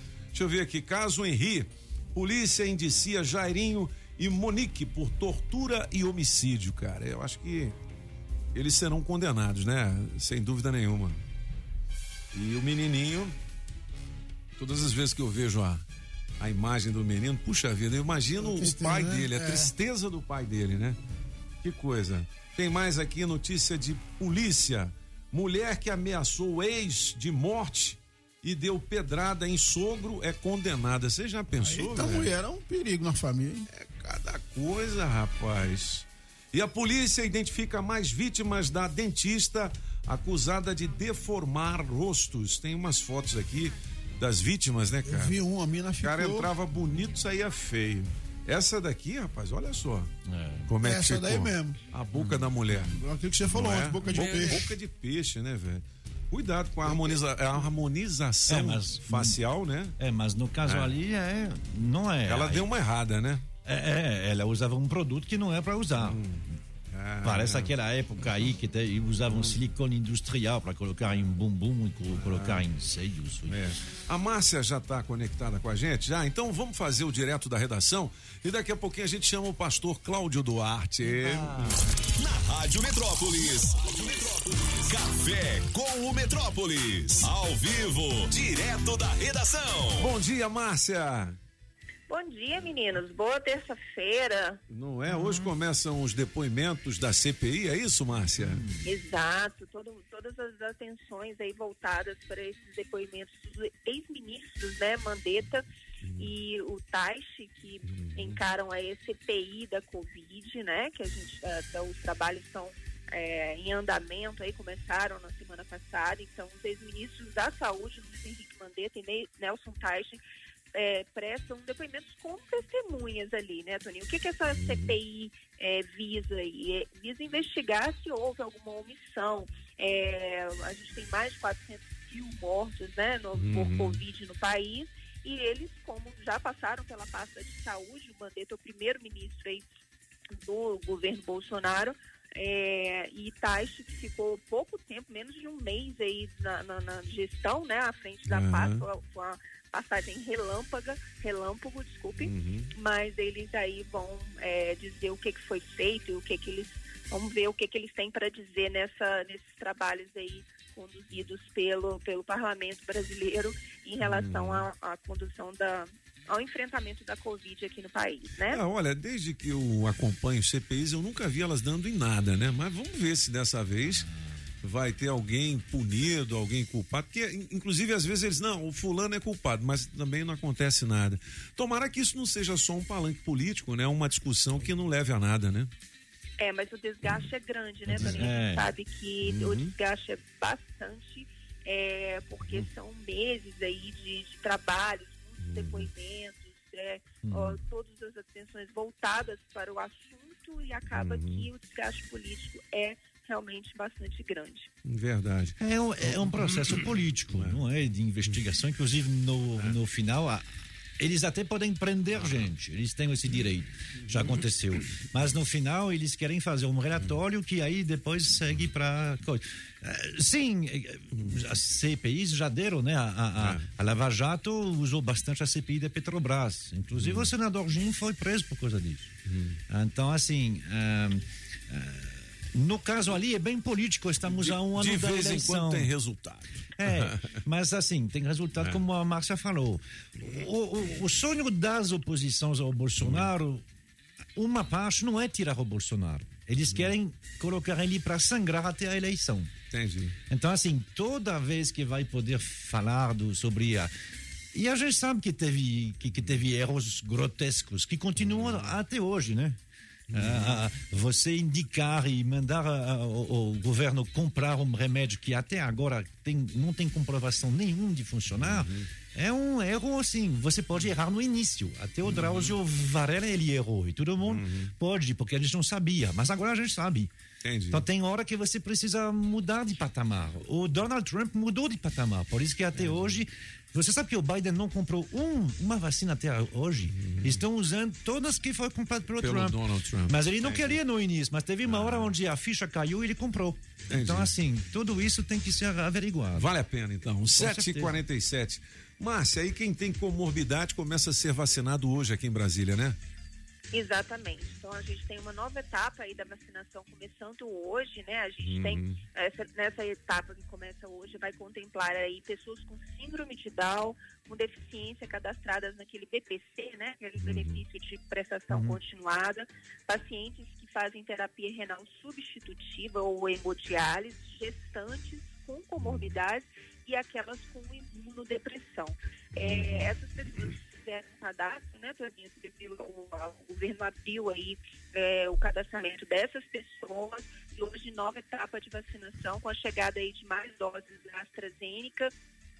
Deixa eu ver aqui. Caso Henri, polícia indicia Jairinho e Monique por tortura e homicídio, cara. Eu acho que eles serão condenados, né? Sem dúvida nenhuma. E o menininho, todas as vezes que eu vejo a, a imagem do menino, puxa vida, eu imagino o tristeza, pai né? dele, a É. tristeza do pai dele, né? Que coisa. Tem mais aqui notícia de polícia. Mulher que ameaçou o ex de morte e deu pedrada em sogro é condenada. Você já pensou? Velho? mulher é um perigo na família. hein? É cada coisa, rapaz. E a polícia identifica mais vítimas da dentista acusada de deformar rostos. Tem umas fotos aqui das vítimas, né, Eu cara? vi um, a mina O ficou. cara entrava bonito, saía feio. Essa daqui, rapaz, olha só. Como é que Essa ficou. daí mesmo. A boca da mulher. Aquilo que você falou é? antes, boca de peixe. Boca de peixe, né, velho? Cuidado com a, harmoniza, a harmonização É, mas- facial, né? É, mas no caso É. ali é, não é. Ela deu uma errada, né? É, é, ela usava um produto que não é para usar. Ah, Parece aquela época aí que te- usavam silicone industrial para colocar em bumbum e co- colocar em seios. É. A Márcia já está conectada com a gente? Já? Então vamos fazer o direto da redação e daqui a pouquinho a gente chama o pastor Cláudio Duarte. Na Rádio Metrópolis. Café com o Metrópolis. Ao vivo, direto da redação. Bom dia, Márcia. Bom dia, meninos. Boa terça-feira. Não é? Hoje começam os depoimentos da CPI, é isso, Márcia? Exato. Todo- todas as atenções aí voltadas para esses depoimentos dos ex-ministros, né, Mandetta e o Taishi, que encaram a CPI da Covid, né, que a gente, tá- os trabalhos estão é, em andamento aí, começaram na semana passada, então os ex-ministros da saúde, Luiz Henrique Mandetta e Nelson Taishi, é, prestam depoimentos como testemunhas ali, né, Toninho? O que, que essa CPI é, visa aí? É, visa investigar se houve alguma omissão. É, a gente tem mais de 400 mil mortos, né, no, por Uhum. Covid no país. E eles, como já passaram pela pasta de saúde, o Mandetta é o primeiro-ministro aí do governo Bolsonaro, é, e Taishi, que ficou pouco tempo, menos de um mês aí na, na- na gestão, né, à frente da Aham. pasta, com a passagem relâmpaga, relâmpago, desculpe, Uhum. mas eles aí vão é, dizer o que, que foi feito e o que, que eles vamos ver o que, que eles têm para dizer nessa, nesses trabalhos aí conduzidos pelo, pelo parlamento brasileiro em relação à, à condução da ao enfrentamento da Covid aqui no país, né? Ah, olha, desde que eu acompanho CPIs, eu nunca vi elas dando em nada, né? Mas vamos ver se dessa vez vai ter alguém punido, alguém culpado, porque in- inclusive às vezes eles, não, o fulano é culpado, mas também não acontece nada. Tomara que isso não seja só um palanque político, né? Uma discussão que não leve a nada, né? É, mas o desgaste é grande, né? A É. gente sabe que Uhum. o desgaste é bastante, é, porque Uhum. são meses aí de, de trabalhos, muitos depoimentos, é, ó, todas as atenções voltadas para o assunto e acaba que o desgaste político é realmente bastante grande. Verdade. É um, é um processo político, não é? De investigação. Inclusive, no, no final, a- Eles até podem prender gente, eles têm esse direito, já aconteceu. Mas no final eles querem fazer um relatório que aí depois segue para. Sim, eh, as CPIs já deram, né? A, a, a Lava Jato usou bastante a CPI da Petrobras. Inclusive o senador Jim foi preso por causa disso. Então, assim. ah, ah, no caso ali é bem político, estamos a um ano de da vez em eleição. quando tem resultado. É, mas assim, tem resultado É. como a Márcia falou. O, o, o sonho das oposições ao Bolsonaro, uma parte não é tirar o Bolsonaro. Eles querem colocar ele para sangrar até a eleição. Entendi. Então, assim, toda vez que vai poder falar do, sobre a. E a gente sabe que teve, que, que teve erros grotescos, que continuam até hoje, né? Ah, você indicar e mandar o, governo comprar um remédio que até agora tem, não tem comprovação nenhuma de funcionar é um erro assim. Você pode errar no início. Até o Drauzio Varela ele errou e todo mundo pode, porque a gente não sabia. Mas agora a gente sabe. Entendi. Então tem hora que você precisa mudar de patamar. O Donald Trump mudou de patamar. Por isso que até hoje. Você sabe que o Biden não comprou um, uma vacina até hoje? Estão usando todas que foi comprado pelo, Pelo Trump. Donald Trump. Mas ele não Entendi. queria no início, mas teve uma hora onde a ficha caiu e ele comprou. Então, assim, tudo isso tem que ser averiguado. Vale a pena, então. certeza. 7h47. Márcia, aí quem tem comorbidade começa a ser vacinado hoje aqui em Brasília, né? Exatamente. Então a gente tem uma nova etapa aí da vacinação começando hoje, né? A gente Uhum. tem essa, nessa etapa que começa hoje vai contemplar aí pessoas com síndrome de Down, com deficiência cadastradas naquele BPC, né? Aquele benefício de prestação Uhum. continuada, pacientes que fazem terapia renal substitutiva ou hemodiálise, gestantes com comorbidades e aquelas com imunodepressão. É, essas pessoas fizeram um cadastro, né, Toninho? O, o governo abriu aí é, o cadastramento dessas pessoas e hoje nova etapa de vacinação com a chegada aí de mais doses da AstraZeneca